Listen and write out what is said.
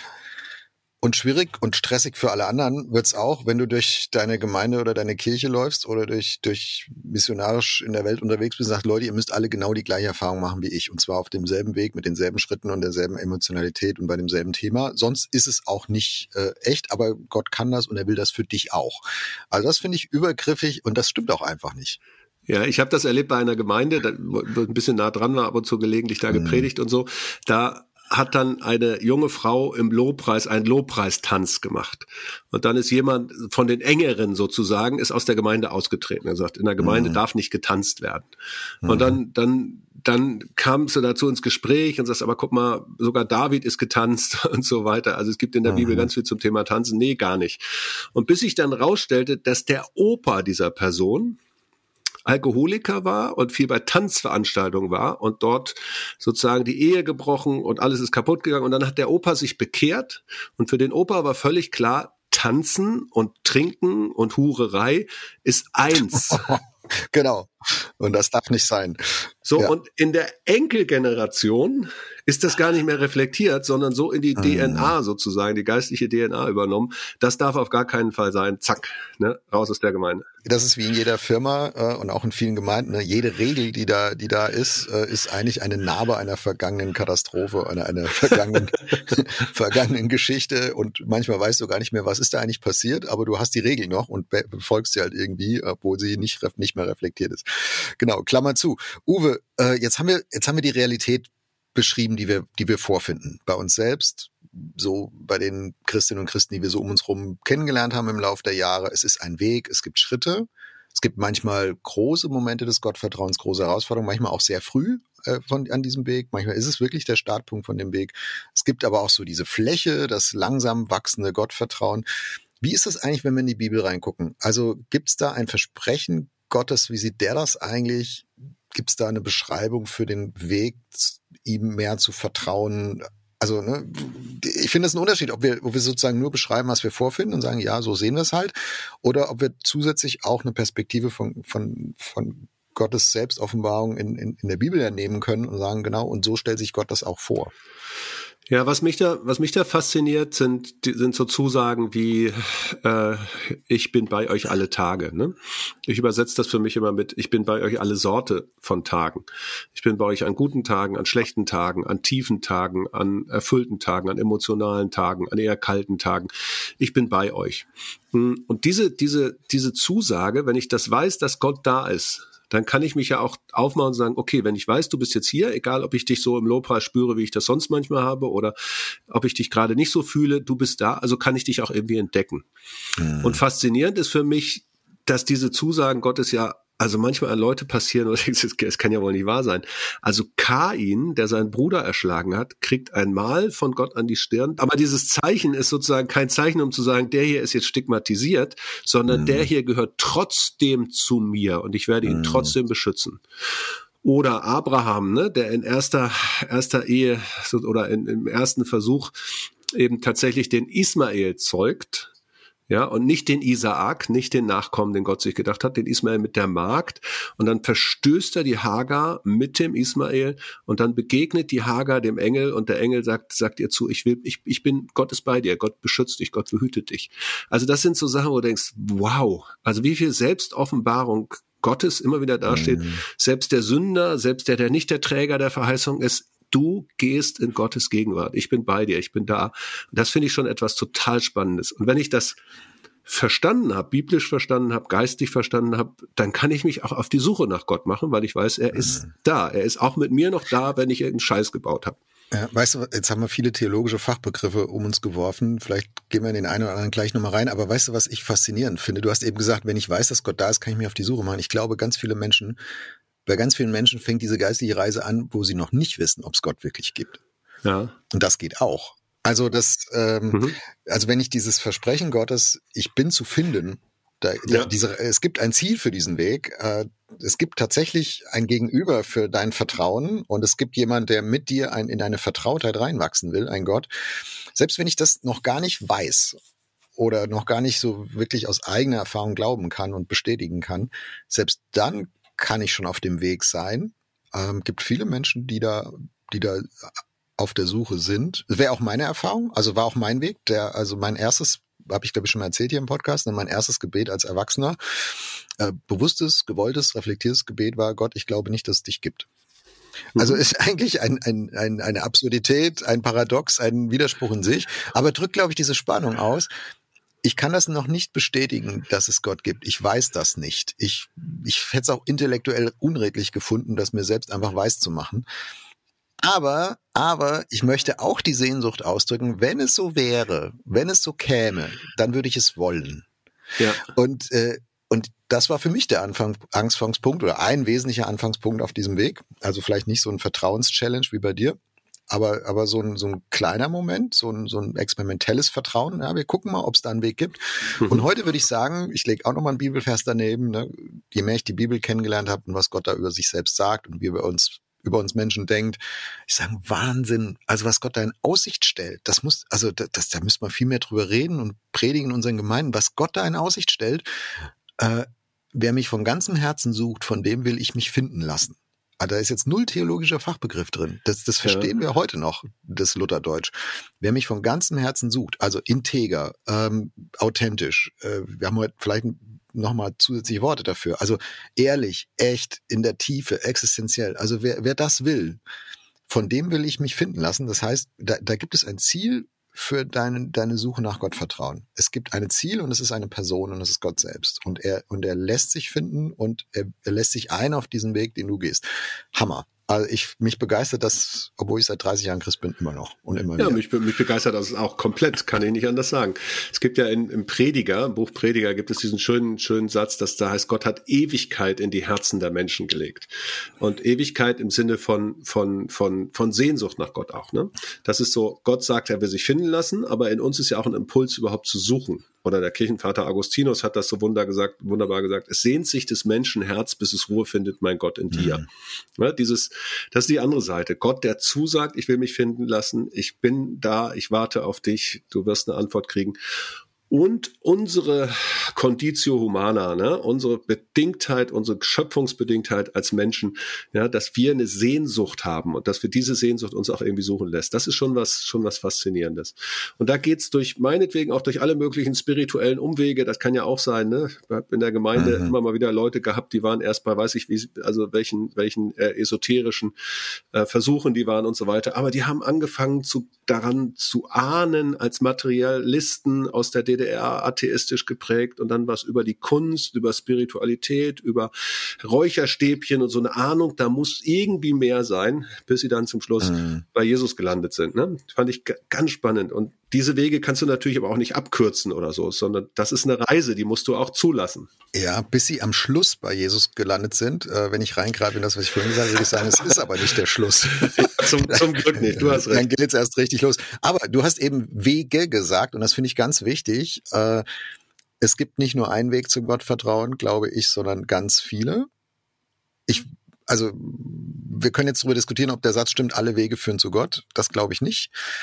Und schwierig und stressig für alle anderen wird's auch, wenn du durch deine Gemeinde oder deine Kirche läufst oder durch, durch missionarisch in der Welt unterwegs bist und sagst, Leute, ihr müsst alle genau die gleiche Erfahrung machen wie ich. Und zwar auf demselben Weg, mit denselben Schritten und derselben Emotionalität und bei demselben Thema. Sonst ist es auch nicht äh, echt, aber Gott kann das und er will das für dich auch. Also das finde ich übergriffig und das stimmt auch einfach nicht. Ja, ich habe das erlebt bei einer Gemeinde, da, ein bisschen nah dran war, aber zu gelegentlich da mhm. gepredigt mhm. und so. Da hat dann eine junge Frau im Lobpreis einen Lobpreistanz gemacht. Und dann ist jemand von den Engeren sozusagen, ist aus der Gemeinde ausgetreten. Er sagt, in der Gemeinde mhm. darf nicht getanzt werden. Mhm. Und dann, dann, dann kam sie dazu ins Gespräch und sagt, aber guck mal, sogar David ist getanzt und so weiter. Also es gibt in der mhm. Bibel ganz viel zum Thema Tanzen. Nee, gar nicht. Und bis sich dann rausstellte, dass der Opa dieser Person, Alkoholiker war und viel bei Tanzveranstaltungen war und dort sozusagen die Ehe gebrochen und alles ist kaputt gegangen. Und dann hat der Opa sich bekehrt und für den Opa war völlig klar, Tanzen und Trinken und Hurerei ist eins. genau. Und das darf nicht sein. So, ja. und in der Enkelgeneration ist das gar nicht mehr reflektiert, sondern so in die mhm. DNA sozusagen, die geistliche DNA übernommen. Das darf auf gar keinen Fall sein. Zack, ne, raus aus der Gemeinde. Das ist wie in jeder Firma äh, und auch in vielen Gemeinden. Ne? Jede Regel, die da, die da ist, äh, ist eigentlich eine Narbe einer vergangenen Katastrophe, einer, einer vergangenen, vergangenen Geschichte. Und manchmal weißt du gar nicht mehr, was ist da eigentlich passiert, aber du hast die Regel noch und befolgst sie halt irgendwie, obwohl sie nicht, nicht mehr reflektiert ist. Genau, Klammer zu. Uwe, äh, jetzt haben wir, jetzt haben wir die Realität beschrieben, die wir, die wir vorfinden. Bei uns selbst, so bei den Christinnen und Christen, die wir so um uns herum kennengelernt haben im Laufe der Jahre. Es ist ein Weg, es gibt Schritte. Es gibt manchmal große Momente des Gottvertrauens, große Herausforderungen, manchmal auch sehr früh äh, von, an diesem Weg. Manchmal ist es wirklich der Startpunkt von dem Weg. Es gibt aber auch so diese Fläche, das langsam wachsende Gottvertrauen. Wie ist das eigentlich, wenn wir in die Bibel reingucken? Also gibt es da ein Versprechen Gottes? Wie sieht der das eigentlich? Gibt es da eine Beschreibung für den Weg, ihm mehr zu vertrauen? Also, ne, ich finde es ein Unterschied, ob wir, ob wir sozusagen nur beschreiben, was wir vorfinden und sagen, ja, so sehen wir es halt, oder ob wir zusätzlich auch eine Perspektive von, von, von Gottes Selbstoffenbarung in, in, in der Bibel ernehmen können und sagen, genau, und so stellt sich Gott das auch vor. Ja, was mich da, was mich da fasziniert, sind, sind so Zusagen wie äh, ich bin bei euch alle Tage. Ne? Ich übersetze das für mich immer mit ich bin bei euch alle Sorte von Tagen. Ich bin bei euch an guten Tagen, an schlechten Tagen, an tiefen Tagen, an erfüllten Tagen, an emotionalen Tagen, an eher kalten Tagen. Ich bin bei euch. Hm, und diese, diese, diese Zusage, wenn ich das weiß, dass Gott da ist, dann kann ich mich ja auch aufmachen und sagen, okay, wenn ich weiß, du bist jetzt hier, egal ob ich dich so im Lobpreis spüre, wie ich das sonst manchmal habe, oder ob ich dich gerade nicht so fühle, du bist da, also kann ich dich auch irgendwie entdecken. Mhm. Und faszinierend ist für mich, dass diese Zusagen Gottes ja also manchmal an Leute passieren, es kann ja wohl nicht wahr sein. Also Kain, der seinen Bruder erschlagen hat, kriegt ein Mal von Gott an die Stirn. Aber dieses Zeichen ist sozusagen kein Zeichen, um zu sagen, der hier ist jetzt stigmatisiert, sondern mhm. der hier gehört trotzdem zu mir und ich werde ihn mhm. trotzdem beschützen. Oder Abraham, ne, der in erster, erster Ehe oder in, im ersten Versuch eben tatsächlich den Ismael zeugt, ja, und nicht den Isaak, nicht den Nachkommen, den Gott sich gedacht hat, den Ismael mit der Magd. Und dann verstößt er die Hagar mit dem Ismael und dann begegnet die Hagar dem Engel und der Engel sagt, sagt ihr zu, ich will, ich, ich bin, Gott ist bei dir, Gott beschützt dich, Gott behütet dich. Also das sind so Sachen, wo du denkst, wow, also wie viel Selbstoffenbarung Gottes immer wieder dasteht. Mhm. Selbst der Sünder, selbst der, der nicht der Träger der Verheißung ist, du gehst in Gottes Gegenwart. Ich bin bei dir, ich bin da. Und das finde ich schon etwas total Spannendes. Und wenn ich das verstanden habe, biblisch verstanden habe, geistig verstanden habe, dann kann ich mich auch auf die Suche nach Gott machen, weil ich weiß, er ist mhm. da. Er ist auch mit mir noch da, wenn ich irgendeinen Scheiß gebaut habe. Ja, weißt du, jetzt haben wir viele theologische Fachbegriffe um uns geworfen. Vielleicht gehen wir in den einen oder anderen gleich nochmal rein. Aber weißt du, was ich faszinierend finde? Du hast eben gesagt, wenn ich weiß, dass Gott da ist, kann ich mich auf die Suche machen. Ich glaube, ganz viele Menschen, bei ganz vielen Menschen fängt diese geistliche Reise an, wo sie noch nicht wissen, ob es Gott wirklich gibt. Ja. Und das geht auch. Also das, ähm, mhm. also wenn ich dieses Versprechen Gottes, ich bin zu finden, da, ja. diese, es gibt ein Ziel für diesen Weg. Äh, es gibt tatsächlich ein Gegenüber für dein Vertrauen und es gibt jemand, der mit dir ein, in deine Vertrautheit reinwachsen will, ein Gott. Selbst wenn ich das noch gar nicht weiß oder noch gar nicht so wirklich aus eigener Erfahrung glauben kann und bestätigen kann, selbst dann kann ich schon auf dem Weg sein. Ähm, gibt viele Menschen, die da, die da auf der Suche sind. Wäre auch meine Erfahrung, also war auch mein Weg, der, also mein erstes habe ich glaube ich schon mal erzählt hier im Podcast, ne, mein erstes Gebet als Erwachsener, äh, bewusstes, gewolltes, reflektiertes Gebet war, Gott, ich glaube nicht, dass es dich gibt. Also mhm. ist eigentlich ein, ein, ein, eine Absurdität, ein Paradox, ein Widerspruch in sich, aber drückt, glaube ich, diese Spannung aus. Ich kann das noch nicht bestätigen, dass es Gott gibt. Ich weiß das nicht. Ich, ich hätte es auch intellektuell unredlich gefunden, das mir selbst einfach weiß zu machen. Aber, aber ich möchte auch die Sehnsucht ausdrücken, wenn es so wäre, wenn es so käme, dann würde ich es wollen. Ja. Und, äh, und das war für mich der Anfang, Anfangspunkt oder ein wesentlicher Anfangspunkt auf diesem Weg. Also vielleicht nicht so ein Vertrauenschallenge wie bei dir, aber, aber so ein, so ein kleiner Moment, so ein, so ein experimentelles Vertrauen. Ja, wir gucken mal, ob es da einen Weg gibt. Mhm. Und heute würde ich sagen, ich lege auch nochmal einen Bibelvers daneben. Ne? Je mehr ich die Bibel kennengelernt habe und was Gott da über sich selbst sagt und wie wir uns über uns Menschen denkt. Ich sage, Wahnsinn. Also was Gott da in Aussicht stellt, das muss, also das, da müsste man viel mehr drüber reden und predigen in unseren Gemeinden, was Gott da in Aussicht stellt. Äh, wer mich von ganzem Herzen sucht, von dem will ich mich finden lassen. Also da ist jetzt null theologischer Fachbegriff drin. Das, das verstehen ja. wir heute noch, das Lutherdeutsch. Wer mich von ganzem Herzen sucht, also integer, ähm, authentisch, äh, wir haben heute vielleicht nochmal zusätzliche Worte dafür. Also ehrlich, echt, in der Tiefe, existenziell. Also wer, wer das will, von dem will ich mich finden lassen. Das heißt, da, da gibt es ein Ziel für deine, deine Suche nach Gottvertrauen. Es gibt ein Ziel und es ist eine Person und es ist Gott selbst. Und er, und er lässt sich finden und er, er lässt sich ein auf diesen Weg, den du gehst. Hammer. Also ich mich begeistert das, obwohl ich seit 30 Jahren Christ bin, immer noch und immer ja, wieder. Ja, mich, mich begeistert das auch komplett, kann ich nicht anders sagen. Es gibt ja in, im Prediger, im Buch Prediger, gibt es diesen schönen, schönen Satz, dass da heißt, Gott hat Ewigkeit in die Herzen der Menschen gelegt. Und Ewigkeit im Sinne von, von, von, von Sehnsucht nach Gott auch. Ne? Das ist so, Gott sagt, er will sich finden lassen, aber in uns ist ja auch ein Impuls überhaupt zu suchen oder der Kirchenvater Augustinus hat das so wunder gesagt, wunderbar gesagt, es sehnt sich des Menschen Herz, bis es Ruhe findet, mein Gott, in dir. Mhm. Ja, dieses, das ist die andere Seite. Gott, der zusagt, ich will mich finden lassen, ich bin da, ich warte auf dich, du wirst eine Antwort kriegen und unsere Conditio Humana, ne, unsere Bedingtheit, unsere Schöpfungsbedingtheit als Menschen, ja, dass wir eine Sehnsucht haben und dass wir diese Sehnsucht uns auch irgendwie suchen lässt. Das ist schon was, schon was Faszinierendes. Und da geht's durch, meinetwegen auch durch alle möglichen spirituellen Umwege, das kann ja auch sein, ne. Ich habe in der Gemeinde mhm. immer mal wieder Leute gehabt, die waren erst bei, weiß ich wie, also welchen, welchen äh, esoterischen äh, Versuchen die waren und so weiter. Aber die haben angefangen zu, daran zu ahnen als Materialisten aus der DDR, DDR atheistisch geprägt und dann was über die Kunst, über Spiritualität, über Räucherstäbchen und so eine Ahnung, da muss irgendwie mehr sein, bis sie dann zum Schluss mhm. bei Jesus gelandet sind. Ne? Fand ich ganz spannend. Und diese Wege kannst du natürlich aber auch nicht abkürzen oder so, sondern das ist eine Reise, die musst du auch zulassen. Ja, bis sie am Schluss bei Jesus gelandet sind. Äh, wenn ich reingreife in das, was ich vorhin gesagt habe, würde ich sagen, es ist aber nicht der Schluss. zum, zum Glück nicht, du hast recht. Dann geht es erst richtig los. Aber du hast eben Wege gesagt und das finde ich ganz wichtig. Äh, es gibt nicht nur einen Weg zum Gottvertrauen, glaube ich, sondern ganz viele. Ich also wir können jetzt darüber diskutieren, ob der Satz stimmt, alle Wege führen zu Gott. Das glaube ich nicht.